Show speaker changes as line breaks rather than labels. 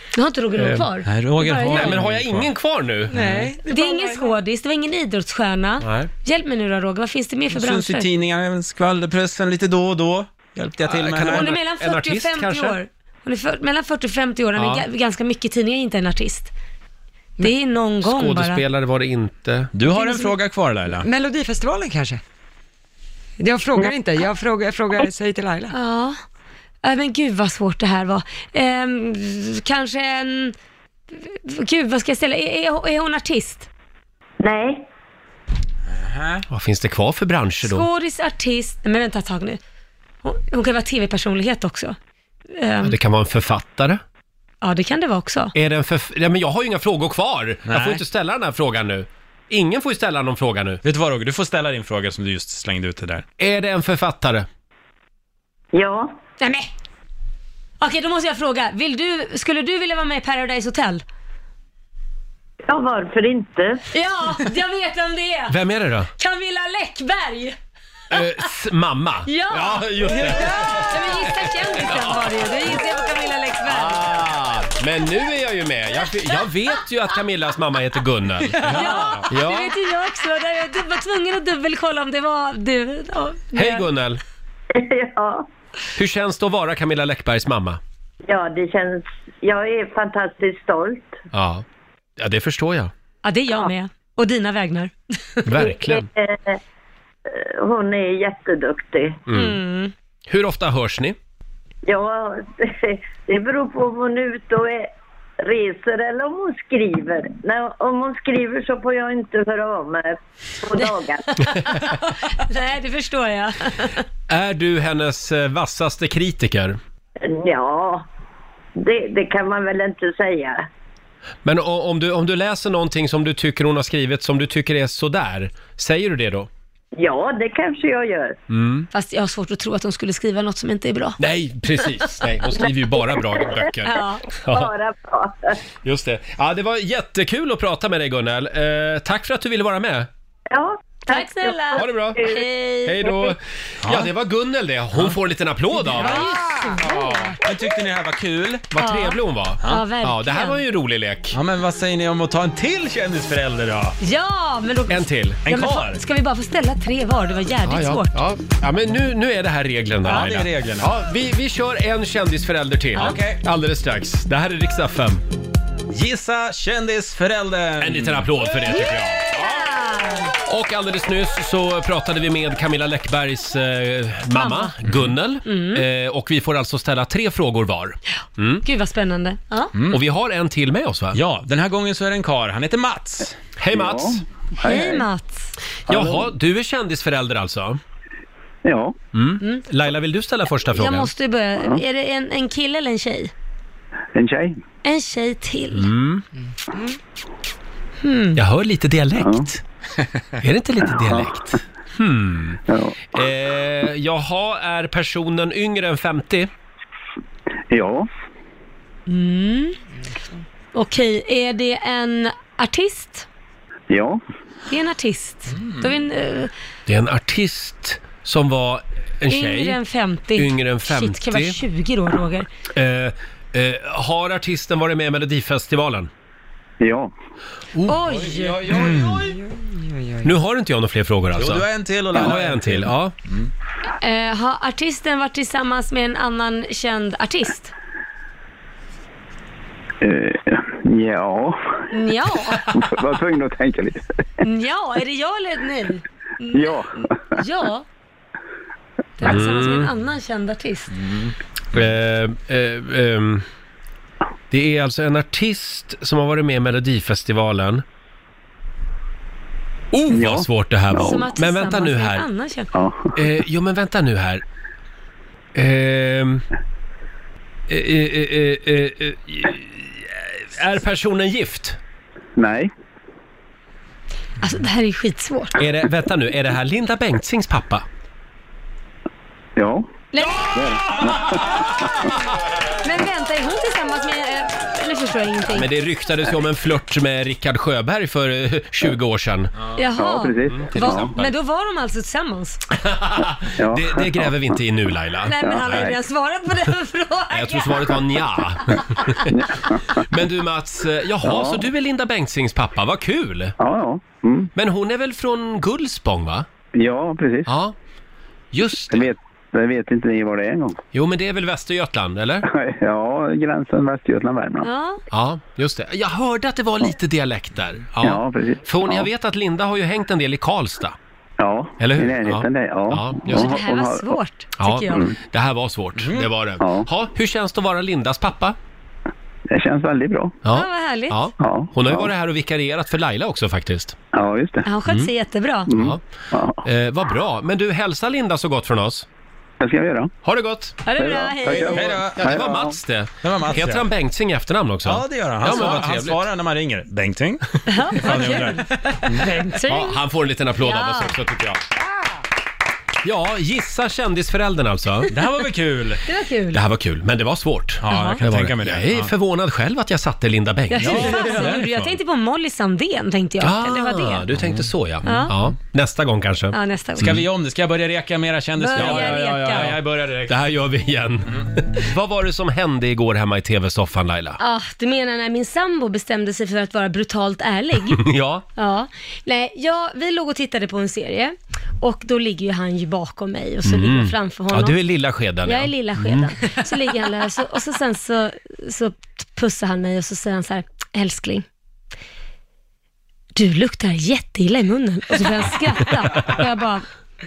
Nu har inte Roger någon kvar.
Eh, Nej, Roger
Det är bara
har
jag.
Nej, men har jag ingen kvar nu?
Nej,
Det är ingen skådis, det var ingen idrottsstjärna.
Nej.
Hjälp mig nu då Roger, vad finns det mer för
Syns i
branscher?
tidningar, även skvallerpressen lite då och då. Hjälpte jag till med.
kan det
här.
vara
Hon är
En-
mellan
en
40
artist,
och 50
kanske?
år. Hon är för, mellan 40 och 50 år, hon
Ja.
är ga- ganska mycket i tidningen, inte en artist. Det är någon gång bara.
Skådespelare var det inte.
Du har en fråga kvar Laila.
Melodifestivalen kanske? Jag frågar inte, jag frågar, jag frågar, säg till Laila.
Ja. Äh, men gud vad svårt det här var. Ehm, kanske en... Gud, vad ska jag ställa? Är, är, är hon artist?
nej,
Vad finns det kvar för branscher då?
Skådis, artist... Nej, men vänta ett tag nu. Hon, hon kan vara tv-personlighet också. Ehm,
Det kan vara en författare.
ja, det kan det vara också.
Är det en förf... Nej, men jag har ju inga frågor kvar. Jag får
Nej.
inte ställa den här frågan nu. Ingen får ju ställa någon fråga nu.
Vet du vad Roger, du får ställa din fråga som du just slängde ut det där.
Är det en författare?
ja,
Nej, men. Okej, då måste jag fråga. Vill du, skulle du vilja vara med i Paradise Hotel?
ja, varför inte?
Ja, jag vet vem det är.
Vem är det då?
Camilla Läckberg!
Eh, s- mamma.
Ja!
ja, just det.
Nej, men gissa kändisen var det ju. Du gissade på Camilla Läckberg.
Ah, men nu är jag ju med. Jag, jag vet ju att Camillas mamma heter Gunnel.
Ja,
Ja.
det vet ju jag också. Där Jag du- var tvungen att dubbelkolla om det var du. Ja, det-
Hej Gunnel!
ja.
Hur känns det att vara Camilla Läckbergs mamma?
ja, det känns... Jag är fantastiskt stolt.
Ja, ja det förstår jag.
Ja, det är jag med. Och dina vägnar.
Verkligen.
Eh, Hon är jätteduktig.
Mm.
Hur ofta hörs ni?
Ja, det beror på om hon är ute och är, reser eller om hon skriver. Nej, om hon skriver så får jag inte höra av mig på dagar.
Nej, det förstår jag.
Är du hennes eh, vassaste kritiker?
Mm, Ja, det, det kan man väl inte säga.
Men o- om du, om du läser någonting som du tycker hon har skrivit som du tycker är sådär, säger du det då?
Ja, det kanske jag gör.
Mm.
Fast jag har svårt att tro att hon skulle skriva något som inte är bra.
Nej, precis. Nej, hon skriver ju bara bra böcker.
Ja.
Bara bra.
Just det. Ja, det var jättekul att prata med dig Gunnel. Eh, tack för att du ville vara med.
Ja,
Tack snälla.
Ha det bra.
Hej.
Hej då. Ja, det var Gunnel det. Hon får en liten applåd av oss.
Men tyckte ni det här var kul?
Vad trevlig hon var.
Ja, verkligen.
Ja, det här var ju en rolig lek.
Ja, men vad säger ni om att ta en till kändisförälder då?
Ja, men då...
En till.
En
ja, men
kvar.
fa- Ska vi bara få ställa tre var? Det var jävligt
Ja, ja,
svårt.
ja. ja men nu, nu är det här reglerna
Ja,
Laila.
det är reglerna.
Ja, vi, vi kör en kändisförälder till.
Okej.
Alldeles strax. Det här är riksdag 5.
Gissa kändisföräldern!
En liten applåd för det tycker jag. Ja. Och alldeles nyss så pratade vi med Camilla Läckbergs eh, mamma, Gunnel.
Mm.
Eh, och vi får alltså ställa tre frågor var. Mm.
Gud vad spännande. Ja.
Och vi har en till med oss va?
Mm. Ja, den här gången så är det en kar. Han heter Mats.
Hej Mats!
Hej Mats.
Jaha, du är kändisförälder alltså? Mm.
Ja,
Laila, vill du ställa första
Jag
frågan?
måste ju börja. Är det en, en kille eller en tjej?
en tjej.
En tjej till.
Mm.
Hmm.
Jag hör lite dialekt. Är det inte lite dialekt? Hmm.
Ja,
Eh, jaha, är personen yngre än 50?
ja.
Mm. Okej, är det en artist?
ja.
Det är en artist.
Mm.
Då är vi en, eh,
Det är en artist som var en tjej.
yngre än 50.
Yngre än
Shit, kan
50.
vara 20 då Roger.
Eh, eh, har artisten varit med i Melodifestivalen?
ja.
Oh.
Oj!
Oj, oj, oj.
Nu har inte jag några fler frågor
Jo,
alltså.
du har en till Mm. och
Jag har
Laila
jag en till. Ja.
Eh, har artisten varit tillsammans med en annan känd artist?
Eh, ja.
Ja.
Var tvungen att tänka lite.
ja, är det jag eller nej?
Ja.
Ja. Den är tillsammans med en
Mm.
annan känd artist.
Eh, eh, ehm. det är alltså en artist som har varit med i Melodifestivalen. Oh, vad
Ja.
svårt det här
Som
var.
har
Men vänta
tillsammans
nu
med en
här.
Annan känd...
Ja.
Eh, jo, men vänta nu här. Ehm. Eh, eh, eh, eh, eh, eh, är personen gift?
Nej.
Alltså det här är ju skitsvårt.
Är det, vänta nu, är det här Linda Bengtzings pappa?
Ja.
Men vänta, är hon tillsammans med... eh, Nu förstår jag ingenting.
Men det ryktades ju om en flört med Rickard Sjöberg för eh, 20 år sedan.
Ja,
Jaha.
Mm,
Mm,
precis.
Va,
Ja.
men då var de alltså tillsammans?
Ja.
Det, det gräver vi inte i nu Laila.
Nej, men han har ju
nej.
redan svarat på den
Nej,
frågan.
Jag tror svaret var nja. Men du Mats, eh, jaha,
Ja.
så du är Linda Bengtzings pappa, vad kul!
Ja, ja. Mm.
Men hon är väl från Gullspång va?
Ja, precis.
Ja. Just
Det
det.
vet, det vet inte ni vad det är en gång.
Jo men det är väl Västergötland, eller?
Ja, gränsen Västergötland-Värmland.
Ja,
Ja, just det. Jag hörde att det var lite dialekt där.
Ja, precis.
För hon,
Ja.
jag vet att Linda har ju hängt en del i Karlstad.
Ja,
Eller hur?
i närheten
Ja.
där. Ja.
Ja, just det.
det här
Hon
var
har- Mm.
svårt, tycker
Ja,
jag.
det här var svårt. Det var det.
Ja.
Ha, hur känns det att vara Lindas pappa?
Det känns väldigt bra.
Ja, vad härligt.
Ja.
Ja.
Hon har ju
Ja.
varit här och vikarierat för Laila också faktiskt. Mm.
Ja, just det.
Han sköt sig jättebra.
Ja.
Ja.
Eh, vad bra. Men du, hälsa Linda så gott från oss.
Det ska vi göra.
Ha det gott!
Ha det bra,
Tack
hej.
ska ni ha.
Hej då.
Ja, det
Hej
var
då.
Mats det.
Det var Mats,
Heter
ja.
han Bengtzing i efternamn också?
Ja, det gör han. Han,
Ja, men
svarar,
vad
han
trevligt.
svarar när man ringer. Bengting. Ifall ni undrar.
Mm. Ja, han får en liten applåd
Ja. Ah.
av oss också tycker jag. Ja, gissa kändisföräldern alltså.
Det här var väl kul?
Det var kul.
Det här var kul, men det var svårt.
Ja, jag kan
var
tänka mig det.
Jag är
Ja.
förvånad själv att jag satte Linda
Ja,
Bengtzing.
hur
det är
fasen gjorde
därifrån.
jag? Jag tänkte på Molly Sandén, tänkte jag. Kan det vara det?
Ah,
Mm.
du tänkte så ja. ja. Nästa gång kanske.
Ja, nästa gång.
Ska vi göra om det? Ska jag börja reka med era kändisar?
Börja reka.
jag börjar direkt. Mm.
Det här gör vi igen. Vad var det som hände igår hemma i tv-soffan Laila?
Ah, du menar när min sambo bestämde sig för att vara brutalt ärlig?
Ja,
ja. Nej, ja, vi låg och tittade på en serie och då ligger ju han ju bakom mig och så ligger jag framför honom.
Mm. ja du är lilla Mm. skeden
Jag är
ja.
lilla skeden. Så ligger han där och så, och så sen så, så pussar han mig och så säger han så här, älskling, du luktar jätteilla i munnen. Och så börjar han skratta. Och jag bara,